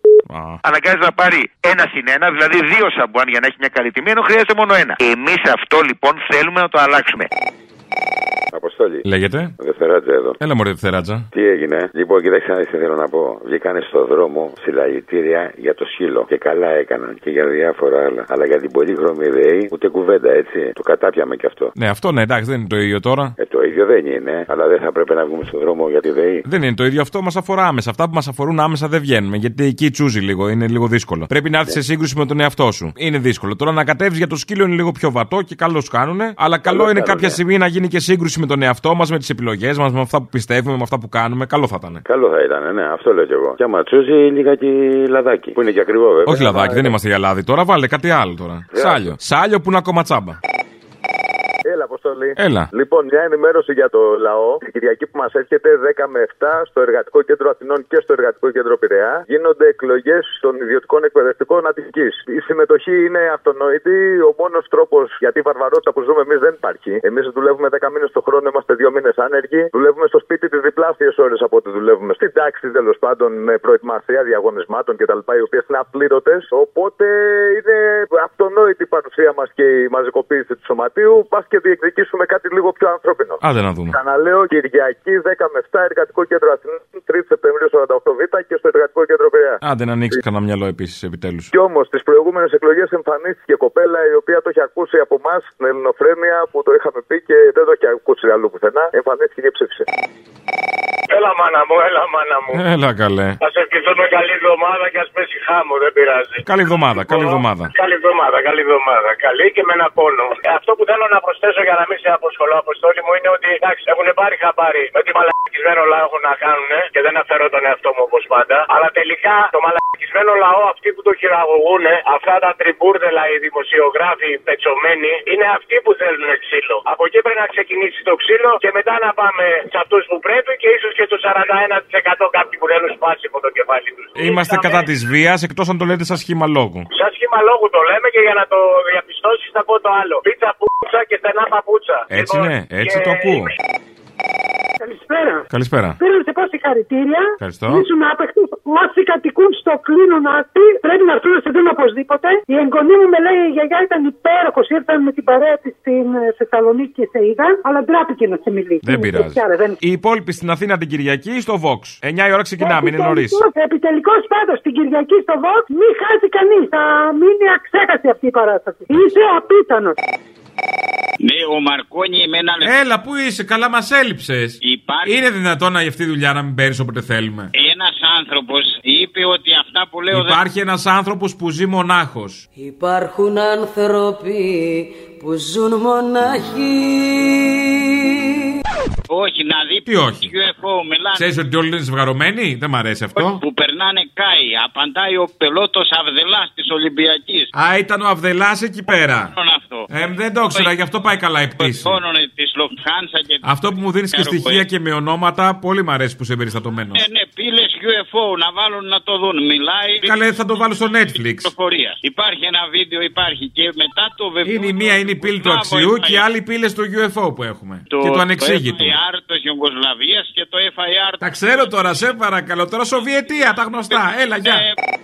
Αναγκάζει να πάρει ένα συν ένα, δηλαδή δύο σαμπουάν για να έχει μια καλή τιμή, ενώ χρειάζεται μόνο ένα. Εμεί αυτό λοιπόν θέλουμε να το αλλάξουμε. Αποστόλη. Λέγεται. Δευτεράτζα εδώ. Έλα μωρέ Δευτεράτζα. Τι έγινε. Λοιπόν, κοιτάξτε να δεις τι θέλω να πω. Βγήκανε στο δρόμο συλλαγητήρια για το σκύλο. Και καλά έκαναν. Και για διάφορα άλλα. Αλλά για την πολύχρωμη ιδέη ούτε κουβέντα, έτσι. Το κατάπιαμε κι αυτό. Ναι, αυτό ναι, εντάξει, δεν είναι το ίδιο τώρα. Ε, το ίδιο δεν είναι. Αλλά δεν θα πρέπει να βγούμε στον δρόμο για τη ΔΕΗ. Δεν είναι το ίδιο αυτό, μα αφορά άμεσα. Αυτά που μα αφορούν άμεσα δεν βγαίνουμε. Γιατί εκεί τσούζει λίγο, είναι λίγο δύσκολο. Πρέπει να έρθει Ναι. σε σύγκρουση με τον εαυτό σου. Είναι δύσκολο. Τώρα να κατέβει για το σκύλο είναι λίγο πιο βατό και καλώ κάνουνε. Αλλά καλό είναι κάνουνε. κάποια στιγμή να γίνει και σύγκρουση με τον εαυτό μα, με τι επιλογέ μα, με αυτά που πιστεύουμε, με αυτά που κάνουμε. Καλό θα ήταν. Καλό θα ήταν, ναι, αυτό λέω κι εγώ. Και άμα τσούζει, λίγα και λαδάκι. Που είναι και ακριβό, βέβαια. Όχι λαδάκι, δεν είμαστε για λάδι τώρα. Βάλε κάτι άλλο τώρα. Γεια. Σάλιο. Σάλιο που είναι ακόμα τσάμπα. Έλα, Αποστολή. Έλα. Λοιπόν, μια ενημέρωση για το λαό. Την Κυριακή που μα έρχεται, 10 με 7, στο Εργατικό Κέντρο Αθηνών και στο Εργατικό Κέντρο Πειραιά, γίνονται εκλογέ των ιδιωτικών εκπαιδευτικών Αττική. Η συμμετοχή είναι αυτονόητη. Ο μόνο τρόπο για τη βαρβαρότητα που ζούμε εμεί δεν υπάρχει. Εμεί δουλεύουμε 10 μήνε το χρόνο, είμαστε 2 μήνε άνεργοι. Δουλεύουμε στο σπίτι τι διπλάσιε ώρε από ό,τι δουλεύουμε στην τάξη τέλο πάντων με προετοιμασία διαγωνισμάτων κτλ. οι οποίε είναι απλήρωτε. Οπότε είναι αυτονόητη η παρουσία μα και η μαζικοποίηση του σωματείου. Πα και διεκδικήσουμε κάτι λίγο πιο ανθρώπινο. Άντε να δούμε. Ξαναλέω Κυριακή 10 με 7 Εργατικό Κέντρο Αθηνών, 3 Σεπτεμβρίου 48Β και στο Εργατικό Κέντρο Πειραιά. Άντε να ανοίξει κανένα μυαλό επίση επιτέλου. Κι όμω, τι προηγούμενε εκλογέ εμφανίστηκε κοπέλα η οποία το έχει ακούσει από εμά στην Ελληνοφρένεια που το είχαμε πει και δεν το έχει ακούσει αλλού πουθενά. Εμφανίστηκε και ψήφισε. Έλα, μάνα μάνα μου, έλα μάνα μου. Έλα Ναι. καλέ. Α ευχηθούμε καλή εβδομάδα και α πέσει χάμο, δεν πειράζει. Καλή εβδομάδα, καλή εβδομάδα. Καλή εβδομάδα, καλή εβδομάδα. Καλή και με ένα πόνο. Ε, Αυτό που θέλω να προσθέσω για να μην σε αποσχολώ, Αποστόλη μου, είναι ότι εντάξει, έχουν πάρει χαμπάρι με τι μαλακισμένο λαό έχουν να κάνουν και δεν αφαιρώ τον εαυτό μου όπω πάντα. Αλλά τελικά το μαλακισμένο λαό, αυτοί που το χειραγωγούν, αυτά τα τριμπούρδελα οι δημοσιογράφοι οι πετσωμένοι, είναι αυτοί που θέλουν ξύλο. Από εκεί πρέπει να ξεκινήσει το ξύλο και μετά να πάμε σε αυτού που πρέπει και ίσω και στο 41% κάποιοι που θέλουν σπάσει από το κεφάλι του. Είμαστε κατά τη βία εκτό αν το λέτε σαν σχήμα λόγου. Λοιπόν, Σαν σχήμα λόγου το λέμε και για να το διαπιστώσει θα πω το άλλο. Πίτσα πούτσα και στενά παπούτσα. Έτσι Λοιπόν, ναι, έτσι και- το ακούω. Καλησπέρα. Καλησπέρα. Θέλω να σε πω συγχαρητήρια. Ευχαριστώ. Ήσουν άπεχτη. Όσοι κατοικούν στο κλίνο άκρη πρέπει να έρθουν να σε δουν οπωσδήποτε. Η εγγονή μου με λέει η γιαγιά ήταν υπέροχο. Ήρθαν με την παρέα τη στην ε, Θεσσαλονίκη και σε είδαν, αλλά ντράπηκε να σε μιλήσει. Δεν Είναι πειράζει. τέτοια, ρε, δεν- Οι υπόλοιποι στην Αθήνα την Κυριακή στο Vox. 9 η ώρα ξεκινάμε, είναι νωρί. Επιτελικός- λοιπόν, Επιτελικός πάντως την Κυριακή στο Vox μη χάσει κανείς. Θα μείνει αξέχαστη αυτή η παράσταση. Είσαι απίθανος. Ναι, ο Μαρκόνι με ένα λεπτό. Έλα, πού είσαι, καλά μα έλειψε. Είναι δυνατόν να αυτή η δουλειά να μην παίρνει όποτε θέλουμε. Ένα άνθρωπο είπε ότι αυτά που Ε, λέω Υπάρχει ένα άνθρωπο που ζει μονάχο. Υπάρχουν άνθρωποι που ζουν μονάχοι. Όχι, να δει Τι όχι. UFO μιλάνε. Ξέρει ότι όλοι είναι ζευγαρωμένοι, δεν μ' αρέσει αυτό. Που περνάνε κάοι. Απαντάει ο πελότο Αυδελά τη Ολυμπιακή. Α, ήταν ο Αυδελά εκεί πέρα. Μόνο αυτό. Ε, δεν το ήξερα, γι' αυτό πάει καλά η πτήση. Μόνο τη Λοφτχάνσα και. Αυτό που μου δίνει και Αεροπορία. στοιχεία και με ονόματα, πολύ μ' αρέσει που είσαι περιστατωμένο. Ναι, ναι, πύλε UFO να βάλουν να το δουν. Μιλάει. Καλέ, θα το βάλω στο Netflix. Πληροφορία. Υπάρχει ένα βίντεο, υπάρχει και μετά το βεβαιό. Είναι η μία είναι η πύλη του αξιού και η άλλη πύλε του UFO που έχουμε. και ανεξήγητο. του Το ανεξήγητου. FIR τη Ιουγκοσλαβία και το FIR. Τα ξέρω τώρα, σε παρακαλώ. Τώρα Σοβιετία, τα Ε, γνωστά. Έλα, γεια.